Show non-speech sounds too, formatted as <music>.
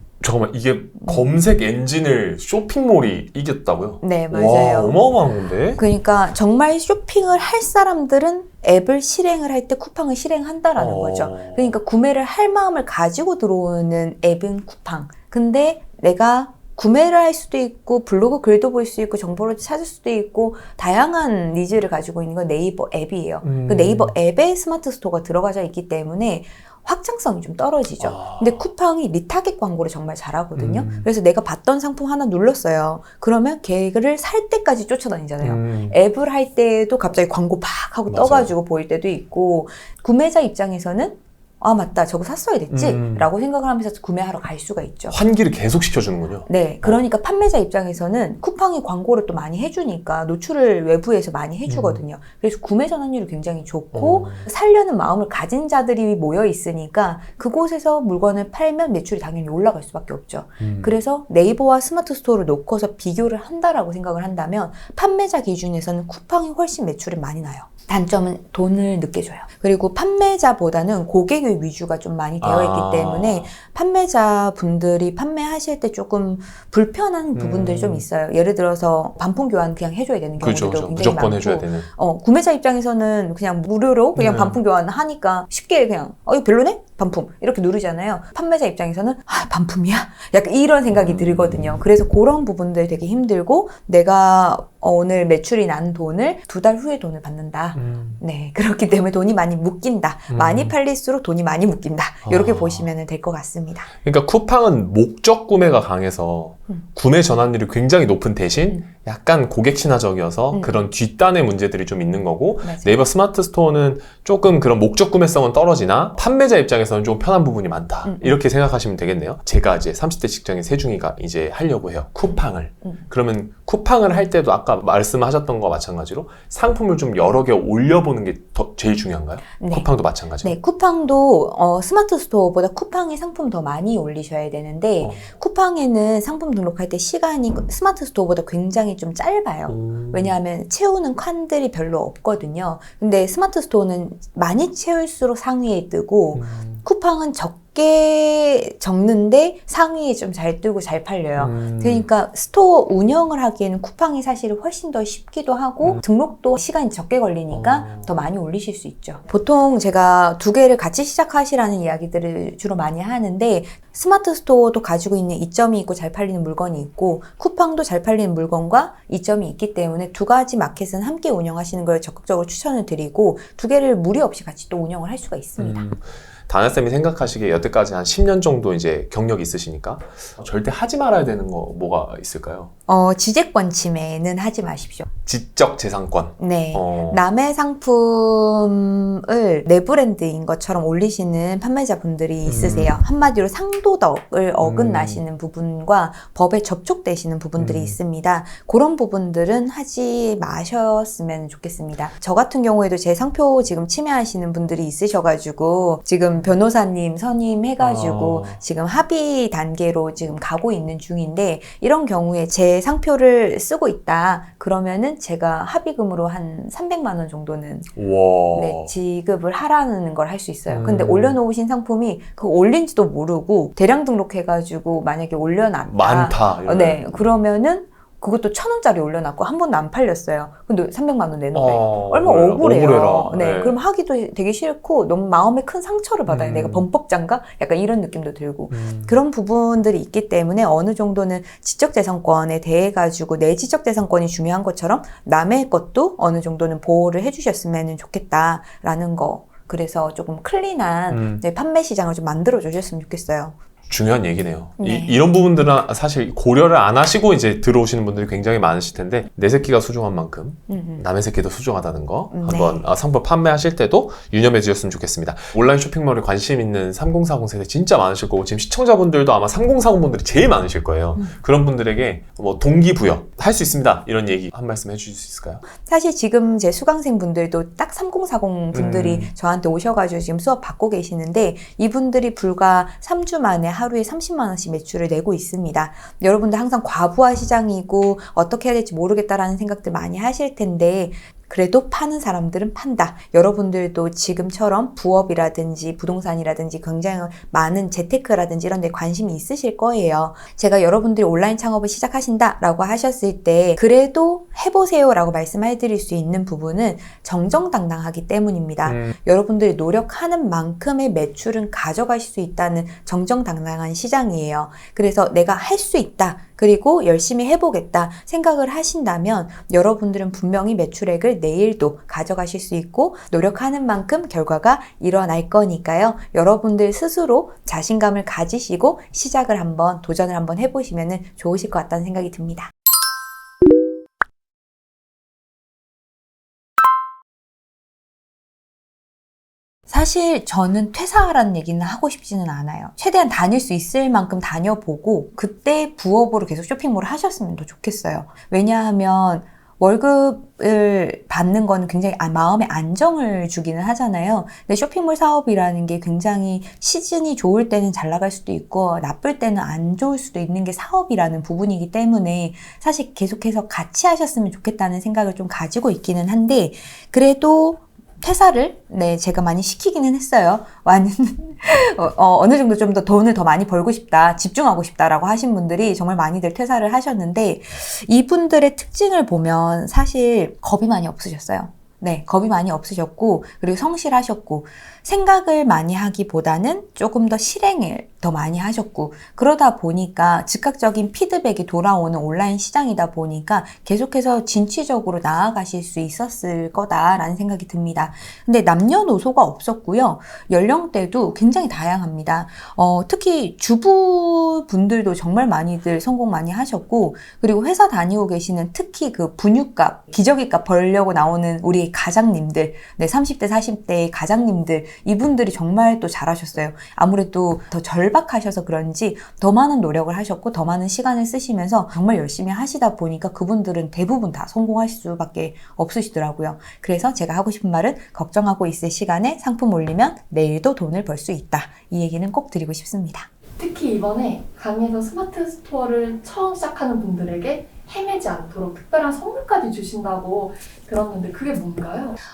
잠깐만 이게 검색 엔진을 쇼핑몰이 이겼다고요? 네, 와 맞아요. 어마어마한 건데. 그러니까 정말 쇼핑을 할 사람들은 앱을 실행을 할 때 쿠팡을 실행한다라는 어. 거죠. 그러니까 구매를 할 마음을 가지고 들어오는 앱은 쿠팡. 근데 내가 구매를 할 수도 있고 블로그 글도 볼 수 있고 정보를 찾을 수도 있고 다양한 니즈를 가지고 있는 건 네이버 앱이에요. 음. 그 네이버 앱에 스마트 스토어가 들어가져 있기 때문에 확장성이 좀 떨어지죠. 아. 근데 쿠팡이 리타겟 광고를 정말 잘하거든요. 음. 그래서 내가 봤던 상품 하나 눌렀어요. 그러면 걔를 살 때까지 쫓아다니잖아요. 음. 앱을 할 때도 갑자기 광고 팍 하고 맞아요. 떠가지고 보일 때도 있고 구매자 입장에서는 아 맞다 저거 샀어야 됐지 음. 라고 생각을 하면서 구매하러 갈 수가 있죠. 환기를 계속 시켜주는군요. 네, 그러니까 판매자 입장에서는 쿠팡이 광고를 또 많이 해주니까 노출을 외부에서 많이 해주거든요. 그래서 구매 전환율이 굉장히 좋고 어. 살려는 마음을 가진 자들이 모여 있으니까 그곳에서 물건을 팔면 매출이 당연히 올라갈 수밖에 없죠. 음. 그래서 네이버와 스마트 스토어를 놓고서 비교를 한다라고 생각을 한다면 판매자 기준에서는 쿠팡이 훨씬 매출이 많이 나요. 단점은 돈을 늦게 줘요. 그리고 판매자보다는 고객의 위주가 좀 많이 되어 있기 아. 때문에 판매자 분들이 판매하실 때 조금 불편한 부분들이 음. 좀 있어요. 예를 들어서 반품 교환 그냥 해줘야 되는 경우도 그렇죠. 굉장히 무조건 많고 해줘야 되는. 어, 구매자 입장에서는 그냥 무료로 그냥 네. 반품 교환 하니까 쉽게 그냥 어 이거 별로네? 반품 이렇게 누르잖아요. 판매자 입장에서는 아 반품이야? 약간 이런 생각이 음. 들거든요. 그래서 그런 부분들 되게 힘들고 내가 오늘 매출이 난 돈을 두 달 후에 돈을 받는다. 음. 네 그렇기 때문에 돈이 많이 묶인다. 음. 많이 팔릴수록 돈이 많이 묶인다. 이렇게 아. 보시면 될 것 같습니다. 그러니까 쿠팡은 목적 구매가 강해서 음. 구매 전환율이 굉장히 높은 대신 음. 약간 고객 친화적이어서 음. 그런 뒷단의 문제들이 좀 있는 거고 맞아요. 네이버 스마트 스토어는 조금 그런 목적 구매성은 떨어지나 판매자 입장에서는 좀 편한 부분이 많다 음. 이렇게 생각하시면 되겠네요. 제가 이제 30대 직장인 세중이가 이제 하려고 해요. 쿠팡을 음. 그러면 쿠팡을 할 때도 아까 말씀하셨던 거와 마찬가지로 상품을 좀 여러 개 올려보는 게 더 제일 중요한가요? 네. 쿠팡도 마찬가지로. 네, 쿠팡도 어, 스마트 스토어보다 쿠팡이 상품 더 많이 올리셔야 되는데 어. 쿠팡에는 상품 등록할 때 시간이 스마트 스토어보다 굉장히 좀 짧아요. 음. 왜냐하면 채우는 칸들이 별로 없거든요. 근데 스마트 스토어는 많이 채울수록 상위에 뜨고 음. 쿠팡은 적게 적는데 상위에 좀잘 뜨고 잘 팔려요. 음. 그러니까 스토어 운영을 하기에는 쿠팡이 사실 훨씬 더 쉽기도 하고 음. 등록도 시간이 적게 걸리니까 어. 더 많이 올리실 수 있죠. 보통 제가 두 개를 같이 시작하시라는 이야기들을 주로 많이 하는데 스마트 스토어도 가지고 있는 이점이 있고 잘 팔리는 물건이 있고 쿠팡도 잘 팔리는 물건과 이점이 있기 때문에 두 가지 마켓은 함께 운영하시는 걸 적극적으로 추천을 드리고 두 개를 무리 없이 같이 또 운영을 할 수가 있습니다. 음, 다나쌤이 생각하시기에 여태까지 한 10년 정도 이제 경력이 있으시니까 절대 하지 말아야 되는 거 뭐가 있을까요? 어, 지재권 침해는 하지 마십시오. 지적 재산권. 네. 어, 남의 상품을 내 브랜드인 것처럼 올리시는 판매자분들이 있으세요. 음. 한마디로 상도덕을 어긋나시는 부분과 법에 접촉되시는 부분들이 음. 있습니다. 그런 부분들은 하지 마셨으면 좋겠습니다. 저 같은 경우에도 제 상표 지금 침해하시는 분들이 있으셔가지고 지금 변호사님 선임해가지고 아. 지금 합의 단계로 지금 가고 있는 중인데 이런 경우에 제 상표를 쓰고 있다 그러면은 제가 합의금으로 한 300만 원 정도는 와. 네, 지급을 하라는 걸 할 수 있어요. 근데 음. 올려놓으신 상품이 그 올린지도 모르고 대량 등록해가지고 만약에 올려놨다. 많다. 어, 이러면. 네, 그러면은 그것도 천 원짜리 올려놨고 한 번도 안 팔렸어요. 근데 300만 원 내놓으래. 어, 얼마 억울해- 억울해요. 억울해라. 네, 그럼 하기도 되게 싫고 너무 마음에 큰 상처를 받아요. 음. 내가 범법자인가? 약간 이런 느낌도 들고. 음. 그런 부분들이 있기 때문에 어느 정도는 지적재산권에 대해 가지고 내 지적재산권이 중요한 것처럼 남의 것도 어느 정도는 보호를 해주셨으면 좋겠다라는 거. 그래서 조금 클린한 음. 네, 판매 시장을 좀 만들어 주셨으면 좋겠어요. 중요한 얘기네요. 네. 이, 런 부분들은 사실 고려를 안 하시고 이제 들어오시는 분들이 굉장히 많으실 텐데 내 새끼가 소중한 만큼 음. 남의 새끼도 소중하다는 거 음, 한번 아, 상품 판매하실 때도 유념해 주셨으면 좋겠습니다. 온라인 쇼핑몰에 관심 있는 3040 세대 진짜 많으실 거고 지금 시청자분들도 아마 3040 분들이 제일 많으실 거예요. 음. 그런 분들에게 뭐 동기부여 할 수 있습니다. 이런 얘기 한 말씀 해주실 수 있을까요? 사실 지금 제 수강생 분들도 딱 3040 분들이 음. 저한테 오셔가지고 지금 수업 받고 계시는데 이분들이 불과 3주 만에 하루에 30만 원씩 매출을 내고 있습니다. 여러분들 항상 과부하 시장이고 어떻게 해야 될지 모르겠다라는 생각들 많이 하실 텐데 그래도 파는 사람들은 판다. 여러분들도 지금처럼 부업이라든지 부동산이라든지 굉장히 많은 재테크라든지 이런 데 관심이 있으실 거예요. 제가 여러분들이 온라인 창업을 시작하신다라고 하셨을 때 그래도 해보세요라고 말씀해 드릴 수 있는 부분은 정정당당하기 때문입니다. 음, 여러분들이 노력하는 만큼의 매출은 가져가실 수 있다는 정정당당한 시장이에요. 그래서 내가 할 수 있다. 그리고 열심히 해보겠다 생각을 하신다면 여러분들은 분명히 매출액을 내일도 가져가실 수 있고 노력하는 만큼 결과가 일어날 거니까요. 여러분들 스스로 자신감을 가지시고 시작을 한번 도전을 한번 해보시면 좋으실 것 같다는 생각이 듭니다. 사실 저는 퇴사하라는 얘기는 하고 싶지는 않아요. 최대한 다닐 수 있을 만큼 다녀보고 그때 부업으로 계속 쇼핑몰을 하셨으면 더 좋겠어요. 왜냐하면 월급을 받는 거는 굉장히 아- 마음의 안정을 주기는 하잖아요. 근데 쇼핑몰 사업이라는 게 굉장히 시즌이 좋을 때는 잘 나갈 수도 있고 나쁠 때는 안 좋을 수도 있는 게 사업이라는 부분이기 때문에 사실 계속해서 같이 하셨으면 좋겠다는 생각을 좀 가지고 있기는 한데 그래도 퇴사를 네 제가 많이 시키기는 했어요. 많은 <laughs> 어, 느 정도 좀 더 돈을 더 많이 벌고 싶다, 집중하고 싶다라고 하신 분들이 정말 많이들 퇴사를 하셨는데 이분들의 특징을 보면 사실 겁이 많이 없으셨어요. 네, 겁이 많이 없으셨고, 그리고 성실하셨고, 생각을 많이 하기보다는 조금 더 실행을 더 많이 하셨고, 그러다 보니까 즉각적인 피드백이 돌아오는 온라인 시장이다 보니까 계속해서 진취적으로 나아가실 수 있었을 거다라는 생각이 듭니다. 근데 남녀노소가 없었고요. 연령대도 굉장히 다양합니다. 어, 특히 주부분들도 정말 많이들 성공 많이 하셨고, 그리고 회사 다니고 계시는 특히 그 분유값, 기저귀값 벌려고 나오는 우리 가장님들, 네, 30대, 40대의 가장님들, 이분들이 정말 또 잘하셨어요. 아무래도 더 절박하셔서 그런지 더 많은 노력을 하셨고, 더 많은 시간을 쓰시면서 정말 열심히 하시다 보니까 그분들은 대부분 다 성공하실 수밖에 없으시더라고요. 그래서 제가 하고 싶은 말은 걱정하고 있을 시간에 상품 올리면 내일도 돈을 벌 수 있다. 이 얘기는 꼭 드리고 싶습니다. 특히 이번에 강의에서 스마트 스토어를 처음 시작하는 분들에게 헤매지 않도록 특별한 선물까지 주신다고 들었는데 그게 뭔가요?